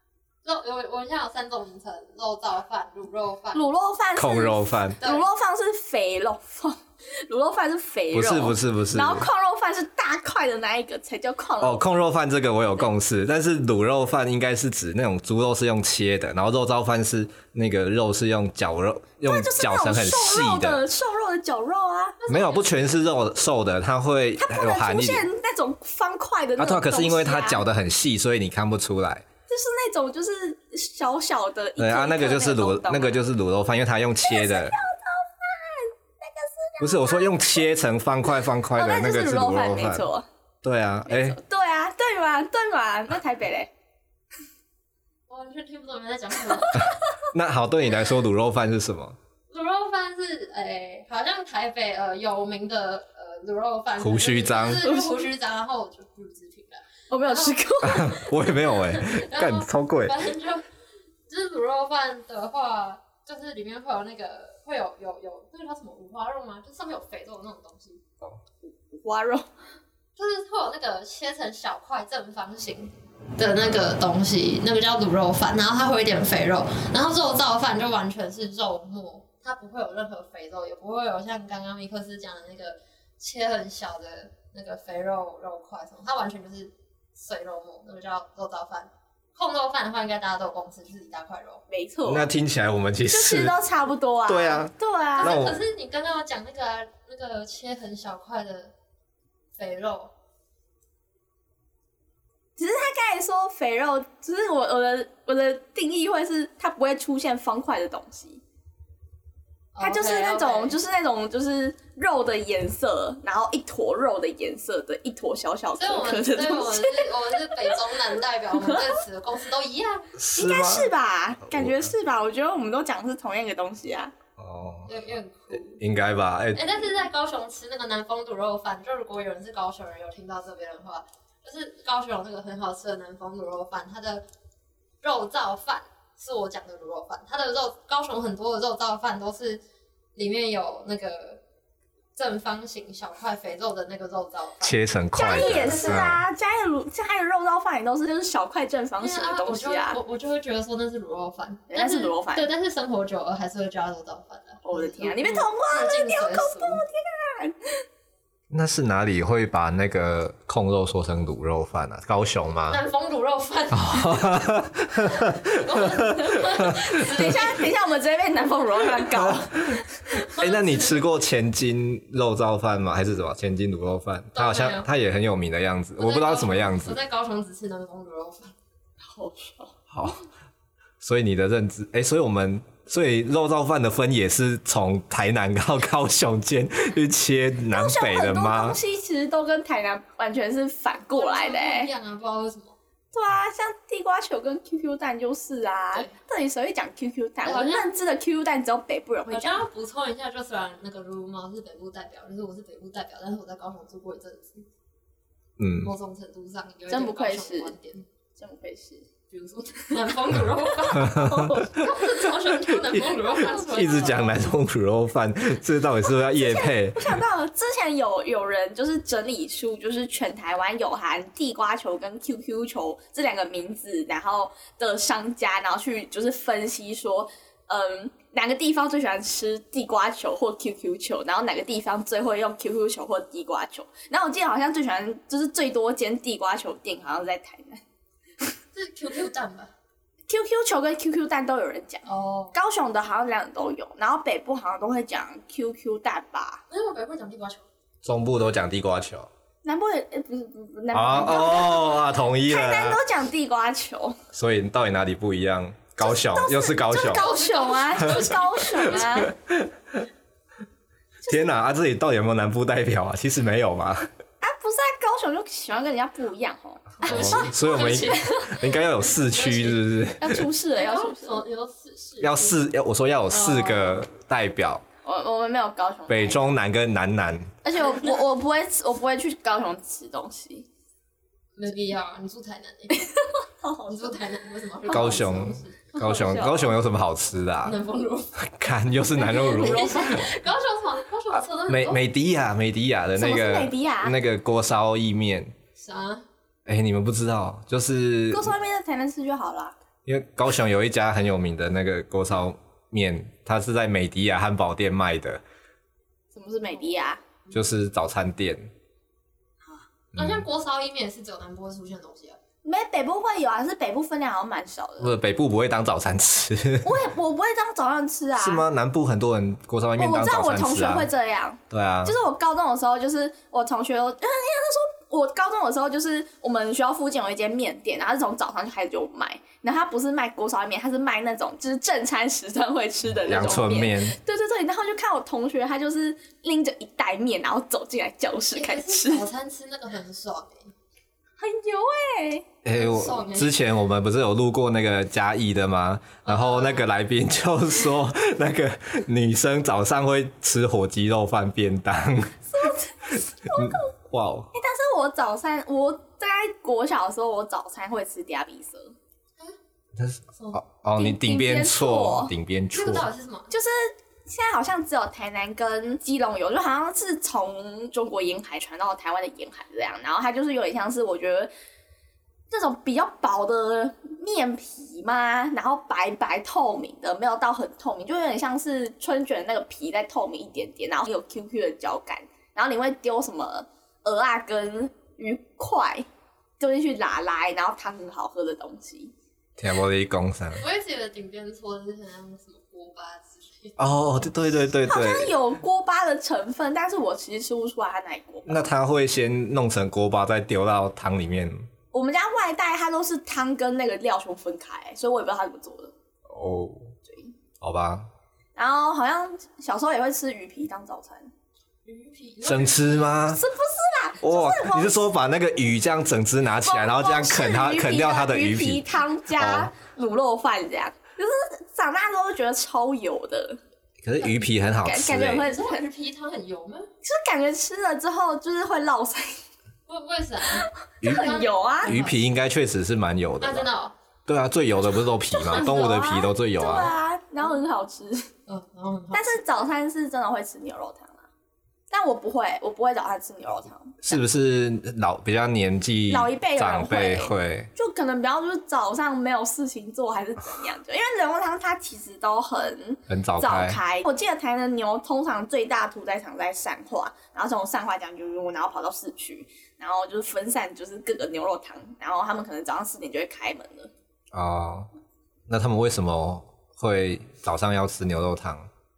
肉我我现在有三种名称：肉燥饭、卤肉饭。卤肉饭是控肉饭，对卤肉饭是肥肉饭， 卤肉饭是肥肉，不是不。是不是然。后矿肉饭是大块的那一个才叫矿肉哦，控肉饭这个我有共识，但是卤肉饭应该是指那种猪肉是用切的，然后肉燥饭是那个肉是用绞肉，用就是绞那成种很细瘦肉的瘦肉的绞肉啊，没有，不全是肉瘦的，它会呃它不有能含出一现点。那种方块的那啊，对种、啊，可是因为它绞绞的，的很细，所以你看不出来。就是那种就是小小的一颗对啊，一颗那个就是东卤，东那个就是卤肉饭，因为它用切的。不是我说用切成方块方块哦，的那就个是是卤卤饭肉没饭，错，对啊，哎，对啊，对嘛对嘛，那台北嘞，我完全听不懂你们在讲什么。那好，对你来说卤肉饭是什么？卤肉饭是诶、好像台北呃有名的呃卤肉饭，胡须章就是胡须章，然后我就不予置评了。我没有吃过，我也没有 哎， 干超贵，反正就就是卤肉饭的话，就是里面会有那个会有有有那个叫什么五花肉吗？就上面有肥肉的那种东西，花肉就是会有那个切成小块正方形。的那个东西，那个叫卤肉饭，然后它会有一点肥肉，然后肉燥饭就完全是肉末，它不会有任何肥肉，也不会有像刚刚米克斯讲的那个切很小的那个肥肉肉块什么，它完全就是碎肉末，那个叫肉燥饭。控肉饭的话，应该大家都有共识，就是一大块肉。没错，那就听起来我们其其实实都差不多啊，对啊，对啊，那我可是你刚刚有讲那个啊、那个切很小块的肥肉，。只是他刚才说肥肉，只是我我的我的定义会是它不会出现方块的东西，它就是那种就是是那种就是肉的颜色，然后一坨肉的颜色的一坨小小所颗以我颗们，所的以我东们是西，，我们是北中南代表，我们对此的共识都一样。是应该吗？是吧？感觉是吧？我觉得我们都讲的是同样一个东西啊，哦，有点酷。应该吧？哎哎、，但是在高雄吃那个南丰卤肉饭，就如果有人是高雄人，有听到这边的话，就是高雄有那个很好吃的南丰卤肉饭，它的肉燥饭是我讲的卤肉饭，它的肉高雄很多的肉燥饭都是里面有那个正方形小块肥肉的那个肉燥饭。切成嘉块义的，也是啊，嘉义卤嘉义的肉燥饭也都是就是小块正方形的东西啊我就，我我就会觉得说那是卤肉饭，对那是卤肉饭对，但是生活久了还是会加肉燥饭的。我的天啊你被同化了你好恐怖！那是哪里会把那个控肉说成卤肉饭啊？高雄吗？南丰卤肉 饭，等一下等一下我们直接被南方卤肉饭搞，哎、那你吃过前金肉燥饭吗？还是什么前金卤肉饭？它好都没有像它也很有名的样子，我不知道什么样我子。在高雄只吃南丰卤肉饭，好爽。好，所以你的认知，哎、所以我们所以肉燥饭的分也是从台南到高雄间去切南 像北很的多吗东？西其实都跟台南完全是反过来的、完全不欸。一样啊，不知道为什么。对啊，像地瓜球跟 QQ 蛋就是啊对。到底谁会讲 QQ 蛋？对我好像认知的 QQ 蛋只有北部人会我刚讲。要补充一下，就虽然那个撸猫是北部代表，就是我是北部代表，但是我在高雄住过一阵子，嗯，某种程度上有一点真不愧高雄的观点。这么回事？比如说南方卤肉饭，他们超喜欢挑南方卤肉饭出来一直讲南通卤肉饭，这到底是不是要夜配我？想到之前有有人就是整理出，就是全台湾有含地瓜球跟 QQ 球这两个名字，然后的商家，然后去就是分析说，嗯，哪个地方最喜欢吃地瓜球或 QQ 球，然后哪个地方最会用 QQ 球或地瓜球。然后我记得好像最喜欢就是最多间地瓜球店好像是在台南是 QQ 蛋吧？ ，QQ 球跟 QQ 蛋都有人讲。哦，高雄的好像两个都有，然后北部好像都会讲 QQ 蛋吧，因为我本来不讲地瓜球，中部都讲地瓜球南部也、呃不是不是南啊部哦啊，统一了台南啦都。讲地瓜球，所以到底哪里不一样？高雄又是高就是雄，高 雄啊，就是高雄啊，天哪！啊，这里到底有没有南部代表啊？其实没有嘛，啊不是啊，高雄就喜欢跟人家不一样哦，对不 起哦所以我们应对不起应该要有市区，是不是？要出事了，要出事什么了，哦有四是要四要我说要有四哦个代表，我我们没有高雄，北，中南跟南南。而且我我我不会吃我不会去高雄吃东西，没必要啊，你住台南欸，哦你住台南为什么要去 高雄 吃东西高雄好笑哦高雄有什么好吃的、啊？南方卤肉饭？ 看又是南肉 乳，高雄什么？高雄的车都很美多美迪亚美迪亚的那什么个是美迪亚那个锅烧意面，啥？哎、你们不知道，就是高雄那边在台南吃就好了，因为高雄有一家很有名的那个锅烧面，它是在美迪亚汉堡店卖的，什么是美啊迪亚？就是早餐店。好嗯像锅烧意面也是只有南部会出现的东西啊。没北部会有啊，是北部分量好像蛮少的，不，北部不会当早餐吃，是我也我不会当早 上吃啊，吗？南部很多人锅烧意面我当知道早我餐同吃学啊会。这样，对啊，就是我高中的时候，就是我同学都，因为那时候我高中的时候，就是我们学校附近有一间面店，然后是从早上就开始就卖，然后它不是卖锅烧面，它是卖那种就是正餐时段会吃的那阳种春面。面，对对对，然后就看我同学，他就是拎着一袋面，然后走进来教室开欸可始是吃，早餐吃那个很爽欸 很油哎、哎、我送欸之前我们不是有录过那个嘉义的吗？然后那个来宾就说，那个女生早上会吃火鸡肉饭便当。嗯哇哦， 但是我早餐，我在国小的时候，我早餐会吃嗲比蛇，但是什么哦哦，你顶顶边边错错，顶边这错个，到底是什么？就是现在好像只有台南跟基隆有，就好像是从中国沿海传到台湾的沿海这样。然后它就是有点像是我觉得这种比较薄的面皮嘛，然后白白透明的，没有到很透明，就有点像是春卷那个皮再透明一点点，然后有 QQ 的胶感。然后你会丢什么鹅啊跟鱼块丢进去拉拉，然后汤很好喝的东西。听我的一工伤。我也觉得顶边搓是很像什么锅巴之类的。哦，对对对对好像对，有锅巴的成分，但是我其实吃不出来它哪里锅巴。那他会先弄成锅巴，再丢到汤里面。我们家外带它都是汤跟那个料全部分开，所以我也不知道它怎么做的。哦，好吧，然后好像小时候也会吃鱼皮当早餐，鱼皮生吃吗？是不是哇，我你是说把那个鱼这样整只拿起来，然后这样啃它，光是鱼皮啃掉它的的鱼皮皮？汤加卤肉饭这样，就是长大之后就觉得超油的，可是鱼皮很好感吃感觉欸，会你说很，鱼皮汤很油吗？就是感觉吃了之后就是会落腮，为为啥？鱼很油啊。鱼皮应该确实是蛮油的啊，真的吧？哦。对啊，最油的不是都皮 吗？动物的皮都最油对啊。啊，然后很好吃，嗯，然后很好但是早餐是真的会吃牛肉汤啊，但我不会，我不会早餐吃牛肉汤，是不是老比较年纪老一辈的人长辈会会？就可能不要就是早上没有事情做还是怎样，就因为牛肉汤它其实都很很早早开，开。我记得台南牛通常最大屠宰场在善化，然后从善化将军路，然后跑到市区，然后就是分散就是各个牛肉汤，然后他们可能早上四点就会开门了。哦，那他们为什么会早上要吃牛肉汤，